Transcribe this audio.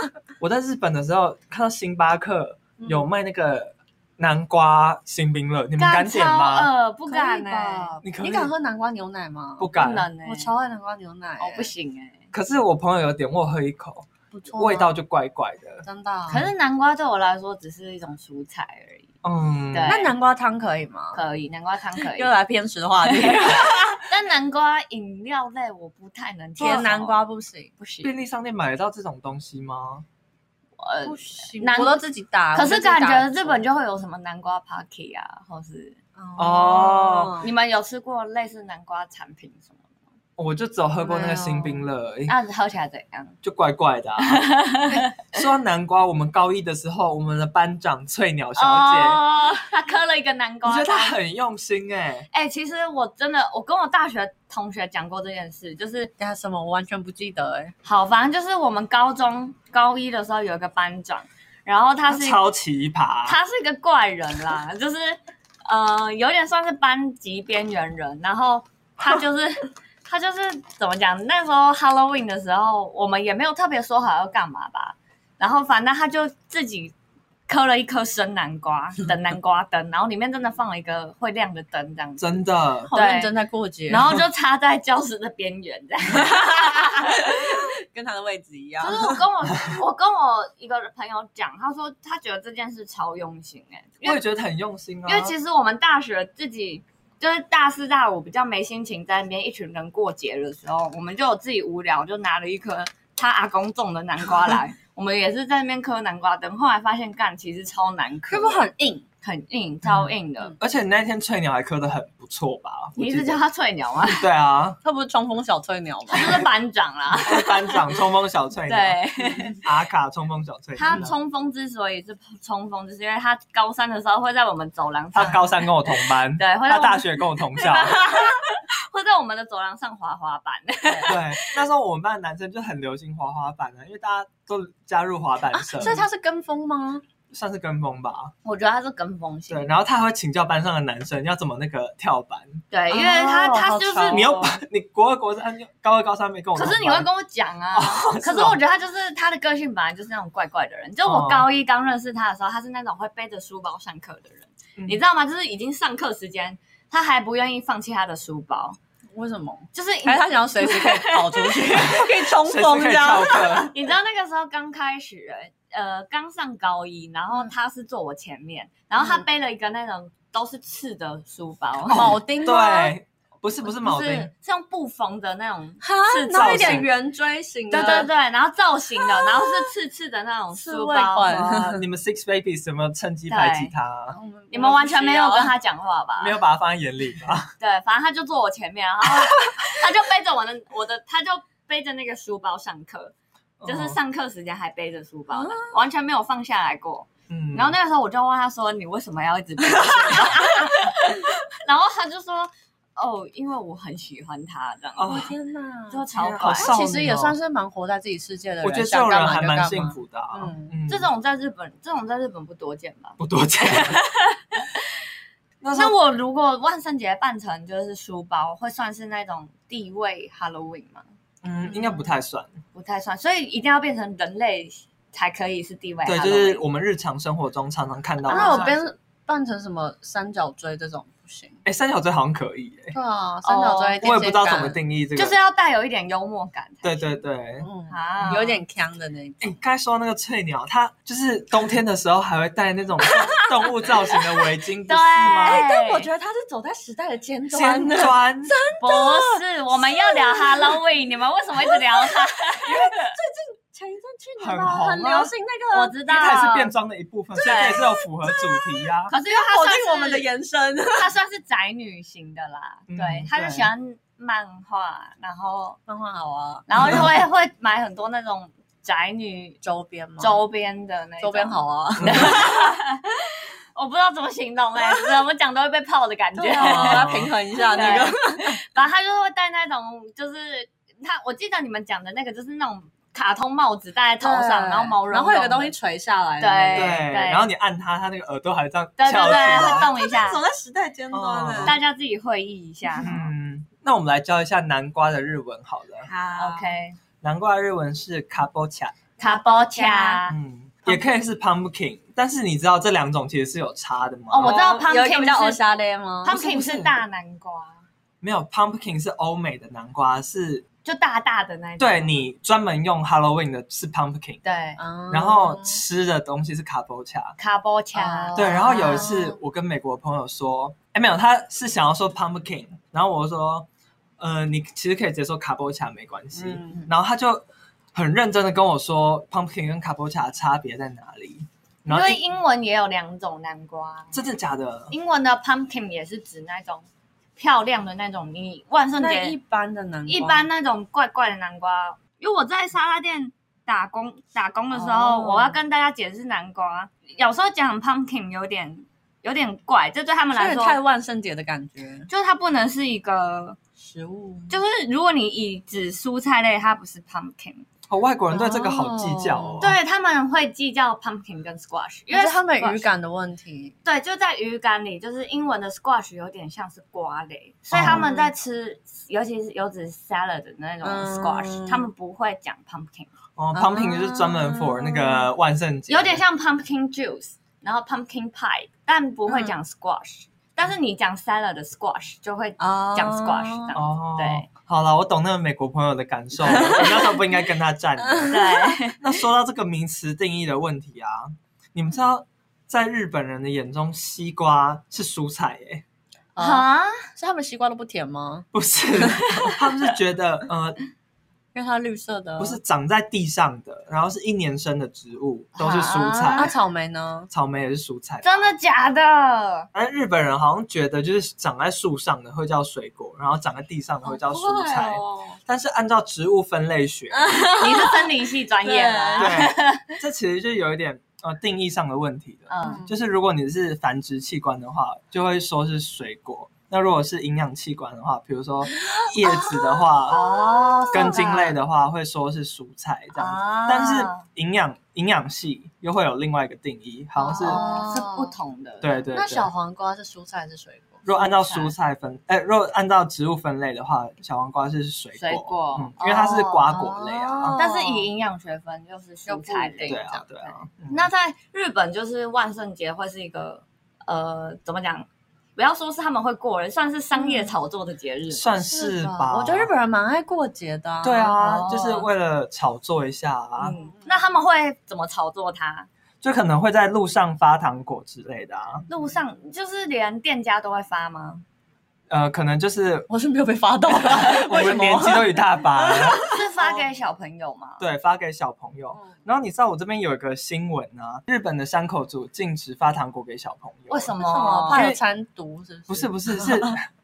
我在日本的时候看到星巴克嗯有卖那个南瓜新冰乐，你们敢点吗？超饿，不不敢哎，呢？你可以你敢喝南瓜牛奶吗？不不敢。能哎，我超爱南瓜牛奶、欸哦不，行哎。可是我朋友有点，我有喝一口，不错啊，味道就怪怪的。真的啊。哦可是南瓜对我来说只是一种蔬菜而已，嗯，对那南瓜汤可以吗？可以南瓜汤可以又，来偏食 话题，但南瓜饮料类我不太能接受啊甜南瓜不行，不行，便利商店买得到这种东西吗？呃，不行南我都自己打。可是感我都觉自己打日本就会有什么南瓜 pocky 啊，或是哦你们有吃过类似南瓜产品什么的吗？我就只有喝过那没个有新冰乐，诶那喝起来怎样？就怪怪 的、啊。诶说到南瓜，我们高一的时候，我们的班长翠鸟小姐，哦，她磕了一个南我瓜觉得她汤。很用心哎、哎、其实我真的，我跟我大学同学讲过这件事，就是等下什么我完全不记得哎、好，反正就是我们高中高一的时候有一个班长，然后他她是超奇葩，他是一个怪人啦，就是呃，有点算是班级边缘人。然后他就是他就是怎么讲？那时候 Halloween 的时候，我们也没有特别说好要干嘛吧。然后反正他就自己磕了一颗生南瓜的南瓜灯，然后里面真的放了一个会亮的灯这样 子，真的。好认真在过节，然后就插在教室的边缘这样。跟他的位置一样就是我跟我我跟我一个朋友讲，他说他觉得这件事超用心哎、因我为也觉得很用心啊，因为其实我们大学自己就是大四大五比较没心情在那边一群人过节的时候，我们就有自己无聊，就拿了一颗他阿公种的南瓜来，我们也是在那边磕南瓜灯。后来发现干其实超难磕，是不是很硬？很硬，超硬的。而且那天翠鸟还磕的很不错吧？嗯我你一记直得叫他翠鸟吗？ 对啊，他不是冲锋小翠鸟吗 他？就是班长啦。班长冲锋小翠 鸟，对阿卡冲锋小翠鸟，他冲锋之所以是冲锋，就是因为他高三的时候会在我们走廊他上，高三跟我同班，对会让他我大学跟我同校， 会在我们的走廊上滑滑板。 对，那时候我们班的男生就很流行滑滑板啊，因为大家都加入滑板啊社，所以他是跟风吗？算是跟风吧。我觉得他是跟风型对，，然后他还会请教班上的男生要怎么那个跳板。对，因为他哦他好就是潮哦你又把 你国二、国三、高二、高三没跟我可同班，是你会跟我讲啊，可是是哦我觉得他就是他的个性本来就是那种怪怪的人。就我哦高一刚认识他的时候，他是那种会背着书包上课的人，嗯你知道吗？就是已经上课时间，他还不愿意放弃他的书包，为什么？就是你还是他想要随时可以跑出 去，可以冲谁是可以翘？课？你知道那个时候刚开始，呃，刚上高一，然后他是坐我前面，然后他嗯哦背了一个那种都是刺的书包，铆钉吗？哦对，不是不是铆不是钉，是用布缝的那种哈，是然后一造点型圆锥形的，对对对，然后造型的，然后是刺刺的那种刺书猬包 款。哇啊你们 Six Babies 有没有趁机排挤他？我们你们完全没有我们跟不需要他讲话吧？没有。把他放在眼里吧？对，反正他就坐我前面，然后他就背着我的我的，他就背着那个书包上课， 哦嗯就是上课时间还背着书包的，完全没有放下来过。嗯然后那个时候我就问他说：“你为什么要一直背着书包？” 然后他就说：“哦，因为我很喜欢他这样。”哦哦， 天哪，就超天啊怪好。他少其女实也哦算是蛮活在自己世界的人，我觉得这想种干人嘛还就蛮干幸嘛。福的啊。嗯嗯这种在日本，这种在日本不多见吧？不 多见。那时那候我如果万圣节扮成就是书包，会算是那种地位 Halloween 吗？嗯，应该不太算。不太算，所以一定要变成人类才可以是地位 Halloween。对，就是我们日常生活中常常看到的。那啊我变扮成什么三角锥这种不行。哎，三角锥好像可以耶，对啊，三角锥、我也不知道怎么，定义这个。就是要带有一点幽默感才对行。对对。嗯，啊有点强的那一哎，种。你刚才说到那个翠鸟，它就是冬天的时候还会戴那种 动物造型的围巾，不是对吗？哎但我觉得他是走在时代的尖尖 端，不 是，我们要聊 Halloween，你们为什么一直聊它？前一阵去年很吧红啊很流行那个，我知因道为它也是变装的一部分，所以它也是有符合主题啊呀、可是因为要她否算定是我们的延伸。她算是宅女型的啦，嗯对，她就对喜欢漫画，然后漫画好啊，然后就 会会买很多那种宅女周边吗？周边的那种周边，好啊，我不知道怎么形容哎、就是我讲都会被泡的感觉。对啊，要平衡一下那个。然后他就是会戴那种，就是他，我记得你们讲的那个，就是那种卡通帽子戴在头上，对然后毛茸茸的，然后有个东西垂下来的对那对，个。对然后你按它，它那个耳朵还这样对翘对对，起来会。动一下走，在时代尖端哦呢。大家自己会意一下。嗯，那我们来教一下南瓜的日文好了。好 OK，南瓜的日文是 k a b o c h a 卡波恰。嗯，也可以是 pumpkin，但是你知道这两种其实是有差的吗？哦我知道 pumpkin 有一个叫是欧沙勒吗？他不是 pumpkin 不是是大南瓜，没有 pumpkin 是欧美的南瓜，是就大大的那一种。对你专门用 Halloween 的是 pumpkin，对，嗯然后吃的东西是 k a b o c h a 卡波恰哦。对，然后有一次我跟美国朋友说，哎，没有，他是想要说 pumpkin，然后我说，呃，你其实可以直接说 k a b o c h a 没关系，嗯然后他就很认真的跟我说 pumpkin 跟 k a b o c h a 差别在哪里，因然后为英文也有两种南瓜，真的假的？英文的 pumpkin 也是指那种漂亮的那种，你万圣那节一般的南瓜，一般那种怪怪的南瓜，因为我在沙拉店打工打工的时候，哦我要跟大家解释南瓜，有时候讲 pumpkin 有点有点怪，这对他们有来点说，太万圣节的感觉。就是它不能是一个，食物就是如果你以指蔬菜类，它不是 pumpkin，哦，外国人对这个好计较哦。哦对他们会计较 pumpkin 跟 squash，因因为为他们 squash- 语感的问题，对，就在语感里，就是英文的 squash 有点像是瓜类，所以他们在吃，尤其是有指 salad 的那种嗯 squash，、他们不会讲 pumpkin，哦，pumpkin 就是专门 for 那个万圣节，啊有点像 pumpkin juice，然后 pumpkin pie，但不会讲 squash，、但是你讲 salad 的 squash 就会哦讲 squash 这样子，哦。对，好了，我懂那个美国朋友的感受了，我那时候不应该跟 他站的。对，那说到这个名词定义的问题啊，你们知道在日本人的眼中，西瓜是蔬菜耶、啊，啊，是他们西瓜都不甜吗？不是，他们是觉得呃，因为它绿色的，不是长在地上的，然后是一年生的植物，都是蔬那菜，啊草莓呢？草莓也是蔬菜。真的假的？而日本人好像觉得，就是长在树上的会叫水果，然后长在地上的会叫蔬菜。哦但是按照植物分类学，你是生理系专业吗？对，这其实就有一点呃定义上的问题了。嗯，就是如果你是繁殖器官的话，就会说是水果；那如果是营养器官的话，比如说哦叶子的话、哦，根茎类的话，会说是蔬菜这样子。哦啊，但是营养营养系又会有另外一个定义，好像是、哦是不同的，对对那对。小黄瓜是蔬菜还是水果？若按照蔬菜分，哎、若按照植物分类的话，小黄瓜是水果，水果嗯，因为它是瓜果类啊。哦但是以营养学分就是蔬菜又不一类定对啊，对啊。嗯那在日本，就是万圣节会是一个呃，怎么讲？不要说是他们会过人，算是商嗯业炒作的节日。算是吧。我觉得日本人蛮爱过节的、啊。对啊，哦就是为了炒作一下啊，嗯，那他们会怎么炒作它？就可能会在路上发糖果之类的啊。路上就是连店家都会发吗？呃，可能就是，我是没有被发到的 我们 年纪都一大把了， 是发哦给小朋友吗？对，发给小朋嗯友。然后你知道我这边有一个新闻啊，日本的山口组禁止发糖果给小朋友，为什为么？什么怕因有为餐毒？是不不是是？不是是